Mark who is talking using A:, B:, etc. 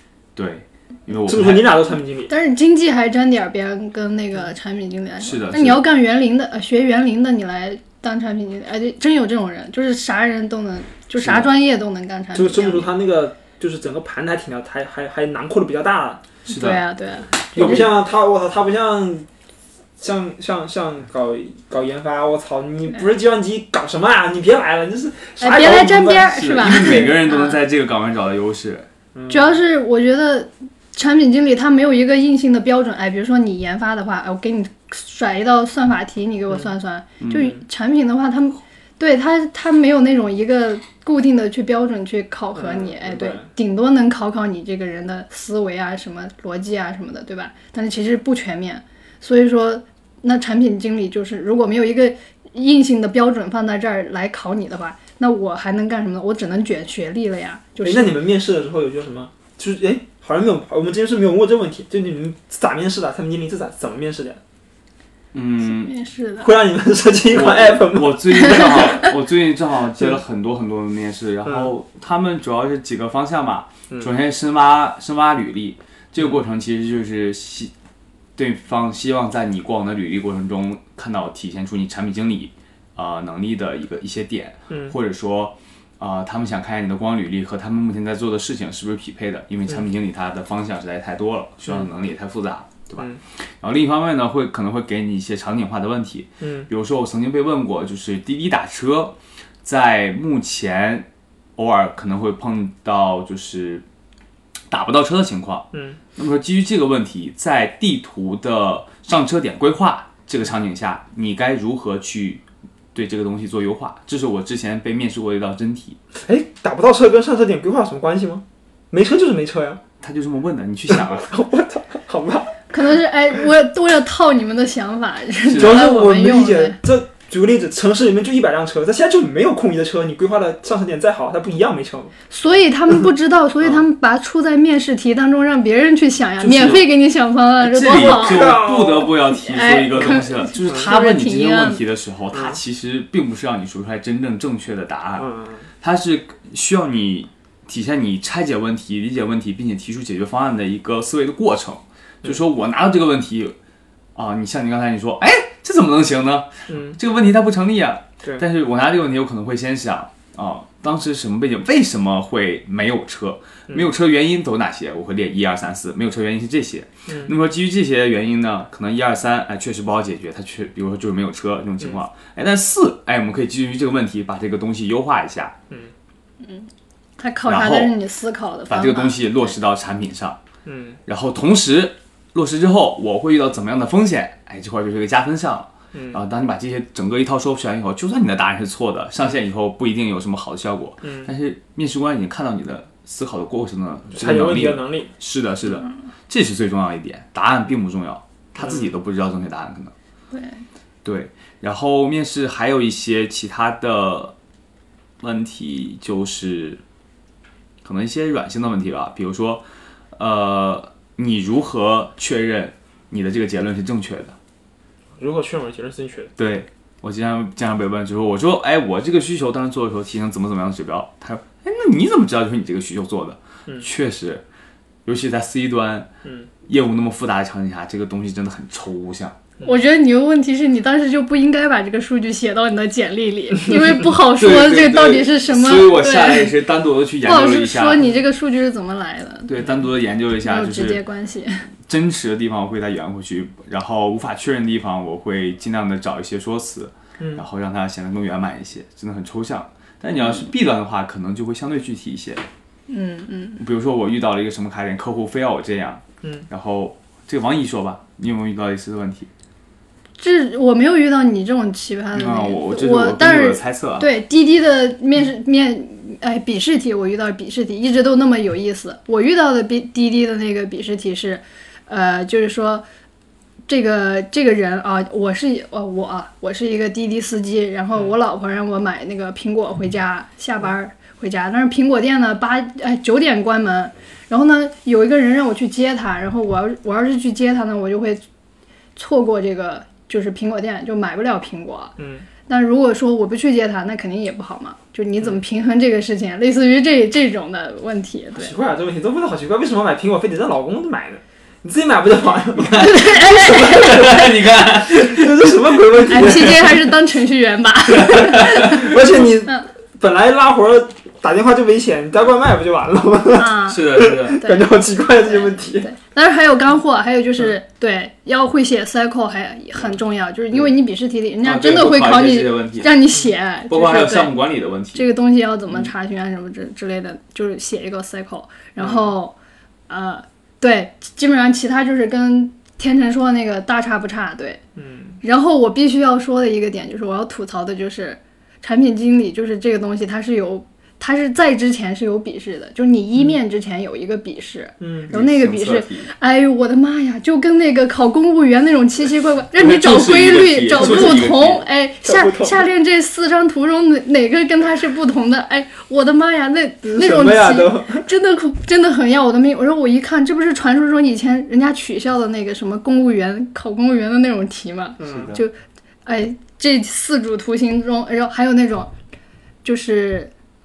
A: 对，因为我
B: 是
A: 不
B: 不是
A: 太
B: 你俩都是产品经理？
C: 但是经济还沾点儿边跟那个产品经理来说
A: 是的
C: 那
A: 是
C: 你
A: 的
C: 要干园林的，呃学园林的，你来当产品经理，哎，对真有这种人，就是啥人都能，就是啥
A: 的
C: 专业都能干产
B: 这
C: 品
B: 个这
C: 经
B: 么说，
C: 理。
B: 他那个就是整个盘还挺大，还还还囊括的比较大的，
A: 是
C: 对
A: 的，
C: 啊，对啊，
B: 又不像他，我操，他不像。像像像搞搞研发，我操！你不是计算机搞什么啊？你别来了，你这是啥
C: 哎，别
B: 搞
C: 来
B: 不
C: 沾
B: 明白
C: 边儿，
A: 是
C: 是
B: 啊
C: 吧？
A: 因为每个人都能在这个岗位找到优势。
B: 嗯
C: 主要是我觉得产品经理他没有一个硬性的标准，哎，比如说你研发的话，哎，我给你甩一道算法题，你给我算算。
B: 嗯
C: 就产品的话，他们对他他没有那种一个固定的去标准去考核你，
B: 嗯
C: 哎，
B: 明
C: 对
B: 白，
C: 顶多能考考你这个人的思维啊、什么逻辑啊什么的，对吧？但是其实不全面，所以说那产品经理就是如果没有一个硬性的标准放在这儿来考你的话，那我还能干什么呢？我只能卷学历了呀，就
B: 哎
C: 是。
B: 那你们面试的时候有叫什么？就是哎，好像没有，我们之前是没有问过这个问题。就你们咋面试的？产品经理是咋怎么面试的呀？
A: 嗯，
C: 面试的，
B: 会让你们设计一款
C: 嗯
B: app 吗？
A: 我我最近正好， 我最近正好
B: 嗯
A: 接了很多很多的面试，然后他们主要是几个方向吧。
B: 嗯
A: 首先深挖深挖履历，这个过程其实就是希对方希望在你过往的履历过程中看到体现出你产品经理啊、呃能力的一个一些点，
B: 嗯
A: 或者说。啊、他们想看一下你的光履历和他们目前在做的事情是不是匹配的，因
B: 嗯
A: 为产品经理他的方向实在太多了，需要的能力也太复杂了，对吧？
B: 嗯
A: 然后另一方面呢，会可能会给你一些场景化的问题，
B: 嗯
A: 比如说我曾经被问过，就是滴滴打车在目前偶尔可能会碰到就是打不到车的情况。
B: 嗯，
A: 那么说基于这个问题，在地图的上车点规划这个场景下，你该如何去对这个东西做优化？这是我之前被面试过的一道真题，
B: 哎，打不到车跟上车点规划有什么关系吗？没车就是没车呀！
A: 他就这么问的，你去想啊。
B: 我操，好吧，
C: 可能是哎，我为了套你们的想法，
A: 是
B: 主要是
C: 拿我
B: 我
C: 们
B: 没理
C: 用
B: 解
C: 的。
B: 这。举个例子，城市里面就一百辆车，它现在就没有空余的车，你规划的上车点再好，它不一样没车吗？
C: 所以他们不知 道，所以他们把出在面试题当中，让别人去想呀，
A: 就是
C: 免费给你想方案，
A: 这
C: 这多
A: 里
C: 好！
A: 就不得不要提出一个东西
B: 哎
A: 了，就是他问你这些问题的时候，
B: 嗯
A: 他其实并不是让你说出来真正正确的答案，
B: 嗯，
A: 他是需要你体现你拆解问题、理解问题，并且提出解决方案的一个思维的过程。就说我拿到这个问题，啊，你像你刚才你说，哎，这怎么能行呢？
B: 嗯，
A: 这个问题它不成立啊。
B: 对
A: 但是我拿这个问题，我可能会先想啊，当时什么背景，为什么会没有车？没有车原因都有哪些？我会列一二三四，嗯没有车原因是这些。
B: 嗯
A: 那么基于这些原因呢，可能一二三哎确实不好解决，它确比如说就是没有车这种情况。哎，但四哎我们可以基于这个问题把这个东西优化一下，
C: 他考察的
A: 然
C: 是
A: 后
C: 你思考的方
A: 把
C: 法。
A: 这个东西落实到产品上。
B: 嗯
A: 然后同时落实之后，我会遇到怎么样的风险？哎，这块就是一个加分项了。
B: 嗯
A: 啊，当你把这些整个一套说全以后，就算你的答案是错的，上线以后不一定有什么好的效果。
B: 嗯，
A: 但是面试官已经看到你的思考的过程的这
B: 察
A: 个
B: 觉
A: 能
B: 问题
A: 力
B: 的
A: 了。
B: 能力，
A: 是的，是的，这是最重要的一点。答案并不重要，他自己都不知道正确答案可能。
C: 对，
A: 对，然后面试还有一些其他的问题，就是可能一些软性的问题吧，比如说，呃，你如何确认你的这个结论是正确的？
B: 如何确认我的结论是正确的？
A: 对我经常经常被问，就是我说，哎，我这个需求当时做的时候提升怎么怎么样的指标，他说，哎，那你怎么知道就是你这个需求做的？
B: 嗯
A: 确实，尤其在 C 端，
B: 嗯，
A: 业务那么复杂的场景下，这个东西真的很抽象。
C: 我觉得你的问题是你当时就不应该把这个数据写到你的简历 里，因为不好说
A: 对对
C: 这
A: 对
C: 个到底是什么。
A: 所以我
C: 对
A: 下来也是单独的去研
C: 不好
A: 究了一
C: 说
A: 下，
C: 说嗯你这个数据是怎么来的，
A: 对，单独的研究了一
C: 没
A: 下，
C: 有
A: 就
C: 直接
A: 是
C: 关系。
A: 真实的地方我会再圆回去，然后无法确认的地方我会尽量的找一些说辞，
B: 嗯
A: 然后让它显得更圆满一些，真的很抽象。但你要是 B 端的话，可能就会相对具体一些。
C: 嗯嗯，
A: 比如说我遇到了一个什么卡点，客户非要我这样，
B: 嗯，
A: 然后这个王姨说吧，你有没有遇到类似的问题？
C: 这我没有遇到你这种奇葩的那个。
A: 啊，我我这是
C: 我
A: 根
C: 但
A: 据我的
C: 是
A: 猜测啊，
C: 对滴滴的面试面，哎，笔试题我遇到笔试题一直都那么有意思。我遇到的滴滴滴的那个笔试题是，呃，就是说。这个这个人啊，我是呃我啊我是一个滴滴司机，然后我老婆让我买那个苹果回家，下班儿回家，但是苹果店呢八哎九点关门，然后呢有一个人让我去接他，然后我要我要是去接他呢，我就会错过这个就是苹果店，就买不了苹果，
B: 嗯，
C: 那如果说我不去接他，那肯定也不好嘛。就你
A: 嗯
C: 怎么平衡这个事情，类似于这这种的问题，对。
B: 奇怪啊，这问题都问的好奇怪，为什么买苹果非得让老公买 呢？你自己买不就好了？
A: 你看，
B: 这是什么鬼问题
C: 哎，？p j 还是当程序员 吧。
B: 而且你本来拉活儿打电话就危险，你带外卖不就完了吗？
C: 啊，
A: 是的，是的，
C: 对
B: 感觉好奇怪啊这些问题。
C: 对。但是还有干货，还有就是、
A: 嗯
C: 对，要会写 cycle 还很重要，就是因为你笔试题里人家
A: 啊
C: 真的
A: 对
C: 会
A: 考
C: 考
A: 一些
C: 你，
A: 这些问题，
C: 让你写，
A: 包括还有
C: 就是对
A: 项目管理的问题。
C: 这个东西要怎么查询啊，什么之之类的，就是写一个 cycle，然后、呃，对，基本上其他就是跟天成说的那个大差不差，对。
B: 嗯
C: 然后我必须要说的一个点就是，我要吐槽的就是产品经理，就是这个东西它是有，它是在之前是有笔试的，就是你一面之前有一个笔试。
B: 嗯，
C: 然后那个笔
A: 评测
C: 试，
A: 题
C: 哎呦我的妈呀，就跟那个考公务员那种奇奇怪怪，让你找规
A: 就是一个
C: 律、
A: 题
C: 找
A: 就是
C: 不
A: 一个
C: 同，
A: 题
C: 哎，
B: 找
C: 下
B: 不同
C: 下列这四张图中哪哪个跟它是不同的？哎，我的妈呀，那那
B: 嗯什
C: 种
B: 么呀
C: 奇
B: 都，
C: 真的可真的很要我的命。我说我一看，这不是传说中以前人家取笑的那个什么公务员考公务员的那种题吗？
B: 嗯
A: 是的
C: 哎，这四组图形中，然后还有那种就是